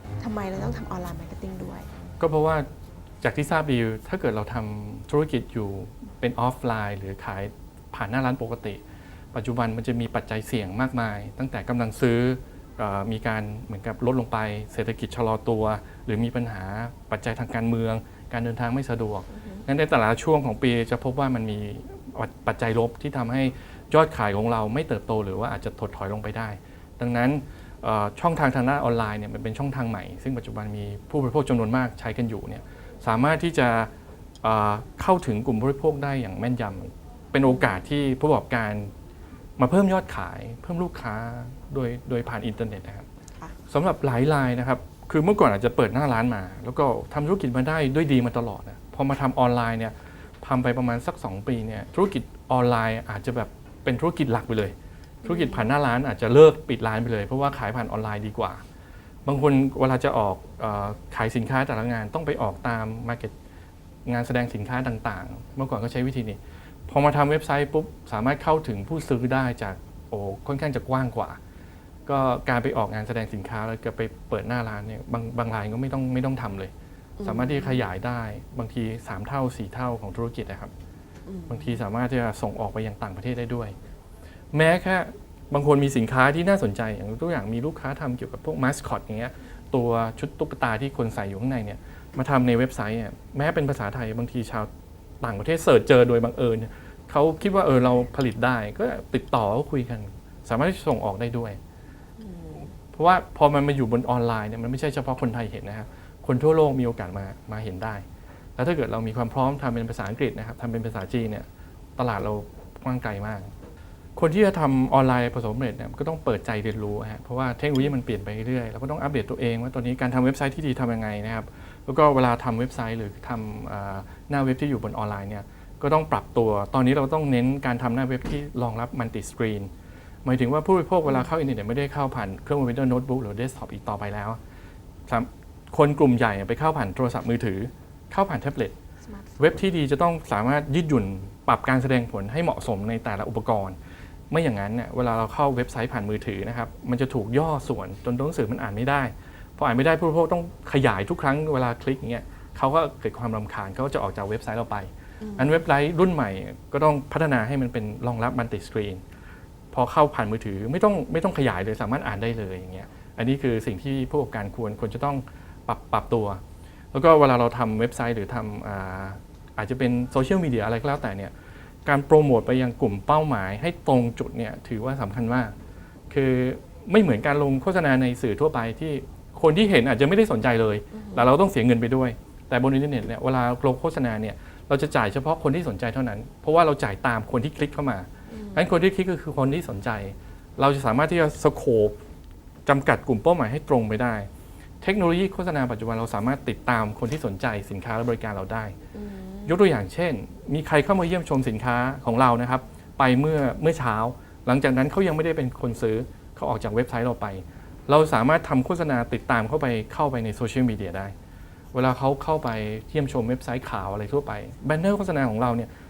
ทำไมเราต้องทำออนไลน์มาร์เก็ตติ้งด้วย ก็เพราะว่าจากที่ทราบดีถ้าเกิดเราทำธุรกิจอยู่เป็นออฟไลน์ หรือขายผ่านหน้าร้านปกติ ปัจจุบันมันจะมีปัจจัยเสี่ยงมากมาย ตั้งแต่กำลังซื้อเออมีการเหมือนกับลดลงไป เศรษฐกิจชะลอตัว หรือมีปัญหาปัจจัยทางการเมือง การเดินทางไม่สะดวกงั้นในแต่ละช่วงของปีจะพบว่ามันมีปัจจัยลบที่ทำให้ ยอดขายของเราไม่เติบโตหรือว่าอาจจะถดถอยลงไปได้ ดังนั้นเอ่อช่องทางทางด้านออนไลน์เนี่ยมันเป็นช่องทางใหม่ ซึ่งปัจจุบันมีผู้บริโภคจำนวนมากใช้กันอยู่เนี่ยสามารถที่จะเอ่อเข้าถึงกลุ่มผู้บริโภคได้อย่างแม่นยำเป็นโอกาสที่ผู้ประกอบการมาเพิ่มยอดขาย เพิ่มลูกค้าโดยโดยผ่านอินเทอร์เน็ตนะครับค่ะสำหรับหลายรายนะครับคือเมื่อก่อนอาจจะเปิดหน้าร้านมา แล้วก็ทำธุรกิจมาได้ด้วยดีมาตลอดนะพอมาทำออนไลน์เนี่ยทำไปประมาณสัก 2 ปีเนี่ยธุรกิจออนไลน์อาจจะแบบ เป็นธุรกิจหลักไปเลย ธุรกิจผ่านหน้าร้านอาจจะเลิกปิดร้านไปเลย เพราะว่าขายผ่านออนไลน์ดีกว่า บางคนเวลาจะออกอขายสินค้าแต่ละงานต้องไปออกตามมาร์เก็ตงานแสดงสินค้าต่างๆ เมื่อก่อนก็ใช้วิธีนี้ พอมาทำเว็บไซต์ปุ๊บสามารถเข้าถึงผู้ซื้อได้จากโอ้ค่อนข้างจะกว้างกว่า ก็การไปออกงานแสดงสินค้าแล้วก็ไปเปิดหน้าร้านเนี่ยบางบางรายก็ไม่ต้องไม่ต้องทำเลย สามารถที่จะขยายได้บางที 3 เท่า 4 เท่าของธุรกิจนะครับ บางทีสามารถที่จะส่งออกไปยังต่างประเทศได้ด้วย แม้แค่บางคนมีสินค้าที่น่าสนใจอย่างตัวอย่างมีลูกค้าทำเกี่ยวกับพวกมาสคอตอย่างเงี้ยตัวชุดตุ๊กตาที่คนใส่อยู่ข้างในเนี่ยมาทำในเว็บไซต์เนี่ยแม้เป็นภาษาไทยบางทีชาวต่างประเทศเสิร์ชเจอโดยบังเอิญเนี่ยเขาคิดว่าเออเราผลิตได้ก็ติดต่อก็คุยกัน สามารถที่จะส่งออกได้ด้วย เพราะว่าพอมันมาอยู่บนออนไลน์เนี่ยมันไม่ใช่เฉพาะคนไทยเห็นนะครับคนทั่วโลกมีโอกาสมามาเห็นได้ แล้วถ้าเกิดเรามีความพร้อมทำเป็นภาษาอังกฤษนะครับทำเป็นภาษาจีนเนี่ยตลาดเรากว้างไกลมาก คนที่จะทำออนไลน์ประสมสำเร็จเนี่ยก็ต้องเปิดใจเรียนรู้ฮะเพราะว่าเทคโนโลยีมันเปลี่ยนไปเรื่อยเราก็ต้องอัปเดตตัวเอง ว่าตอนนี้การทำเว็บไซต์ที่ดีทำยังไงนะครับแล้วก็เวลาทำเว็บไซต์หรือทำหน้าเว็บที่อยู่บนออนไลน์เนี่ยก็ต้องปรับตัว ตอนนี้เราต้องเน้นการทำหน้าเว็บที่รองรับมัลติสกรีนหมายถึงว่าผู้บริโภคเวลาเข้าอินเทอร์เน็ตไม่ได้เข้าผ่านเครื่องคอมพิวเตอร์โน้ตบุ๊กหรือเดสก์ท็อปอีกต่อไปแล้วคนกลุ่มใหญ่ไปเข้าผ่านโทรศัพท์มือถือ เข้าผ่านแท็บเล็ต Smartphone เว็บที่ดีจะต้องสามารถยืดหยุ่นปรับการแสดงผลให้เหมาะสมในแต่ละอุปกรณ์ ไม่อย่างนั้นเนี่ยเวลาเราเข้าเว็บไซต์ผ่านมือถือนะครับมันจะถูกย่อส่วนจนตัวหนังสือมันอ่านไม่ได้พออ่านไม่ได้ผู้บริโภคต้องขยายทุกครั้งเวลาคลิกอย่างเงี้ยเขาก็เกิดความรำคาญเขาก็จะออกจากเว็บไซต์เราไปอันเว็บไซต์รุ่นใหม่ก็ต้องพัฒนาให้มันเป็นรองรับมัลติสกรีนพอเข้าผ่านมือถือไม่ต้องไม่ต้องขยายเลยสามารถอ่านได้เลยอย่างเงี้ยอันนี้คือสิ่งที่ผู้ประกอบการควรควรจะต้องปรับปรับตัว แล้วก็เวลาเราทำเว็บไซต์หรือทำอาอาจจะเป็นโซเชียลมีเดียอะไรก็แล้วแต่เนี่ยการโปรโมทไปยังกลุ่มเป้าหมายให้ตรงจุดเนี่ยถือว่าสำคัญมาก คือไม่เหมือนการลงโฆษณาในสื่อทั่วไปที่คนที่เห็นอาจจะไม่ได้สนใจเลย แต่เราต้องเสียเงินไปด้วย แต่บนอินเทอร์เน็ตเนี่ยเวลาลงโฆษณาเนี่ยเราจะจ่ายเฉพาะคนที่สนใจเท่านั้น เพราะว่าเราจ่ายตามคนที่คลิกเข้ามางั้นคนที่คลิกก็คือคนที่สนใจ เราจะสามารถที่จะสโคปจำกัดกลุ่มเป้าหมายให้ตรงไปได้ เทคโนโลยีโฆษณาปัจจุบันเราสามารถติดตามคนที่สนใจสินค้าและบริการเราได้ ยกตัวอย่างเช่น มีใครเข้ามาเยี่ยมชมสินค้าของเรานะครับ ไปเมื่อเมื่อเช้า หลังจากนั้นเขายังไม่ได้เป็นคนซื้อเขาออกจากเว็บไซต์เราไป เราสามารถทำโฆษณาติดตามเข้าไปเข้าไปในโซเชียลมีเดียได้ เวลาเขาเข้าไปเยี่ยมชมเว็บไซต์ข่าวอะไรทั่วไปแบนเนอร์โฆษณาของเราเนี่ย